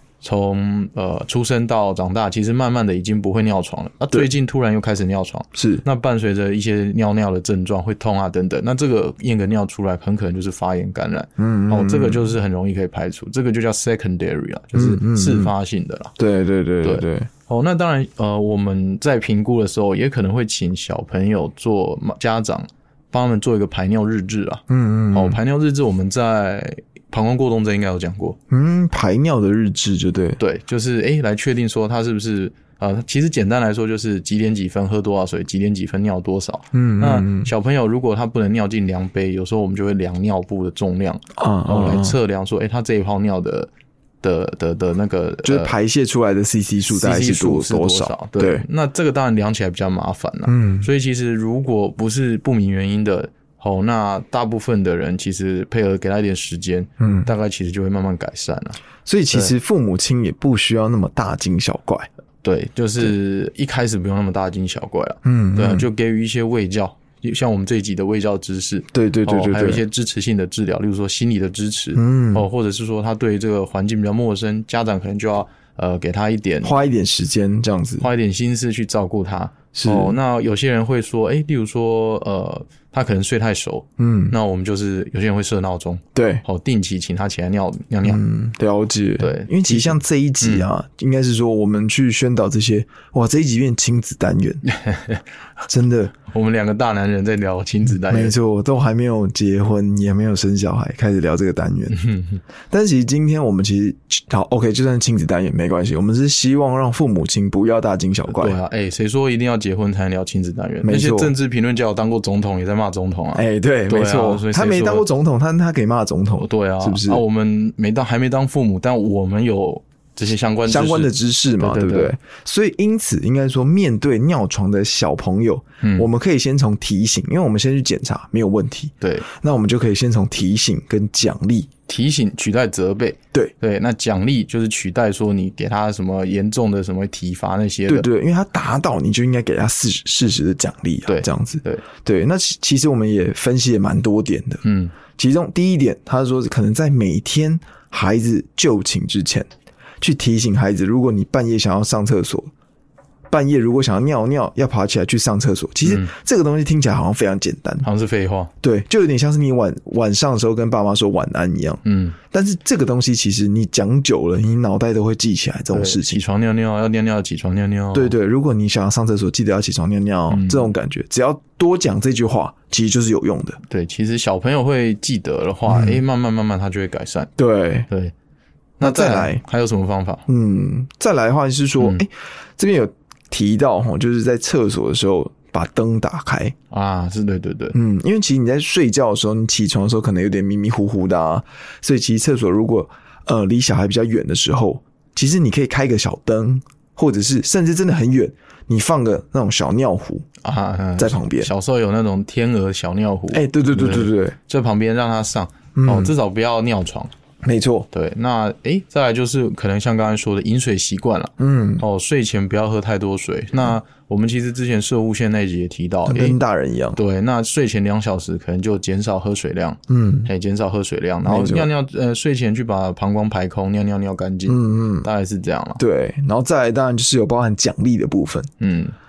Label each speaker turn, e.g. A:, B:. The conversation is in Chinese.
A: 从呃出生到长大，其实慢慢的已经不会尿床了，那、
B: 对
A: 最近突然又开始尿床，
B: 是
A: 那伴随着一些尿尿的症状会痛啊等等，那这个验个尿出来，很可能就是发炎感染。
B: 嗯嗯
A: 哦，这个
B: 嗯
A: 就是很容易可以排除，这个就叫 secondary 啊，就是
B: 嗯嗯嗯
A: 自发性的啦。
B: 对对对对嗯
A: 对
B: 对，
A: 哦，那当然，呃，我们在评估的时候，也可能会请小朋友做家长帮他们做一个排尿日志啊。
B: 嗯嗯
A: 哦，排尿日志我们在膀胱过动症应该有讲过，
B: 嗯，排尿的日志就对，
A: 对，就是诶、来确定说他是不是呃，其实简单来说就是几点几分喝多少水，几点几分尿多少。
B: 嗯嗯
A: 那小朋友如果他不能尿进量杯，有时候我们就会量尿布的重量，
B: 啊
A: 然后哦来
B: 啊
A: 测量说，诶、他这一泡尿的的的的那个
B: 就是
A: 呃
B: 排泄出来的 CC 数大概
A: CC 数
B: 多
A: 是多
B: 少？
A: 对，，那这个当然量起来比较麻烦了、
B: 嗯，
A: 所以其实如果不是不明原因的，哦，那大部分的人其实配合给他一点时间，
B: 嗯
A: 大概其实就会慢慢改善啊了。
B: 所以其实父母亲也不需要那么大惊小怪，
A: 对，就是一开始不用那么大惊小怪了，
B: 嗯
A: 对啊，
B: 嗯
A: 就给予一些卫教，像我们这一集的卫教知识，
B: 对对对
A: 哦，还
B: 对
A: 有一些
B: 对，
A: 支持性的治疗，例如说心理的支持，
B: 嗯
A: 哦，或者是说他对这个环境比较陌生，家长可能就要呃给他一点
B: 花一点时间这样子，
A: 花一点心思去照顾他。
B: 是
A: 哦，那有些人会说，哎、例如说，呃，他可能睡太熟，
B: 嗯，
A: 那我们就是有些人会设闹钟，
B: 对，
A: 哦，定期请他起来尿尿尿。
B: 嗯，了解，
A: 对嗯
B: 因为其实像这一集啊，应该是说我们去宣导这些，哇，这一集变亲子单 元，真的，
A: 我们两个大男人在聊亲子单
B: 没
A: 元，
B: 错，都还没有结婚，也没有生小孩，开始聊这个单元。 但其实今天我们其实好，OK，就算亲子单元没关系，我们是希望让父母亲不要大惊小怪
A: 对，啊，哎、谁说一定要结婚才能聊亲子单元？
B: 没
A: 那些
B: 错
A: 政治评论家有当过总统，也在骂总统啊。
B: 哎、对，
A: 对
B: 没
A: 啊
B: 错
A: 所，以谁
B: 他没
A: 说
B: 当过总统，他他可以骂总统，
A: 对啊，
B: 是不是
A: 啊，我们没当还没当父母，但我们有这些相关知识
B: 相关的知识嘛，
A: 对对
B: 不对
A: 对？
B: 所以因此，应该说，面对尿床的小朋友，
A: 嗯
B: 我们可以先从提醒，因为我们先去检查没有问题，
A: 对
B: 那我们就可以先从提醒跟奖励，
A: 提醒取代责备。
B: 对
A: 对，那奖励就是取代说你给他什么严重的什么体罚那些的。
B: 对对，因为他达到，你就应该给他适适时的奖励、啊，
A: 对
B: 这样子，
A: 对
B: 对。那其其实我们也分析也蛮多点的，
A: 嗯，
B: 其中第一点，他说可能在每天孩子就寝之前，去提醒孩子，如果你半夜想要上厕所，半夜如果想要尿尿，要爬起来去上厕所。其实这个东西听起来嗯好像非常简单，
A: 好像是废话。
B: 对，就有点像是你晚晚上的时候跟爸妈说晚安一样。
A: 嗯，
B: 但是这个东西其实你讲久了，你脑袋都会记起来这种
A: 对
B: 事情
A: 起。床尿尿要尿尿，起床尿尿。
B: 对嗯对，如果你想要上厕所，记得要起床尿尿，哦这种感觉，只要多讲这句话，其实就是有用的。
A: 对，其实小朋友会记得的
B: 嗯
A: 话，诶、慢慢慢慢他就会改善。
B: 对，
A: 对，
B: 那
A: 再
B: 再来
A: 还有什么方法？嗯
B: 嗯，再来的话是说，哎、这边有提到哈，就是在厕所的时候，把灯打开。
A: 啊，是对对对，
B: 嗯，因为其实你在睡觉的时候，你起床的时候可能有点迷迷糊糊的啊，所以其实厕所如果呃离小孩比较远的时候，其实你可以开个小灯，或者是甚至真的很远，你放个那种小尿壶。
A: 啊，嗯
B: 在旁边
A: 小时候有那种天鹅小尿壶，
B: 哎、嗯对对对对对，
A: 在旁边让它上，哦，至少不要尿床。
B: 没错，
A: 对，那诶、再来就是可能像刚才说的饮水习惯了，
B: 嗯，
A: 哦，睡前不要喝太多水。那我们其实之前射物线那一集也提到，哦诶、
B: 跟大人一样，
A: 对，那睡前两小时可能就减少喝水量，
B: 嗯
A: 哎，减少喝水量，然后
B: 没错
A: 尿尿，呃，睡前去把膀胱排空，尿尿尿干净，
B: 嗯嗯，
A: 大概是这样了。
B: 对，然后再来当然就是有包含奖励的部分。
A: 嗯，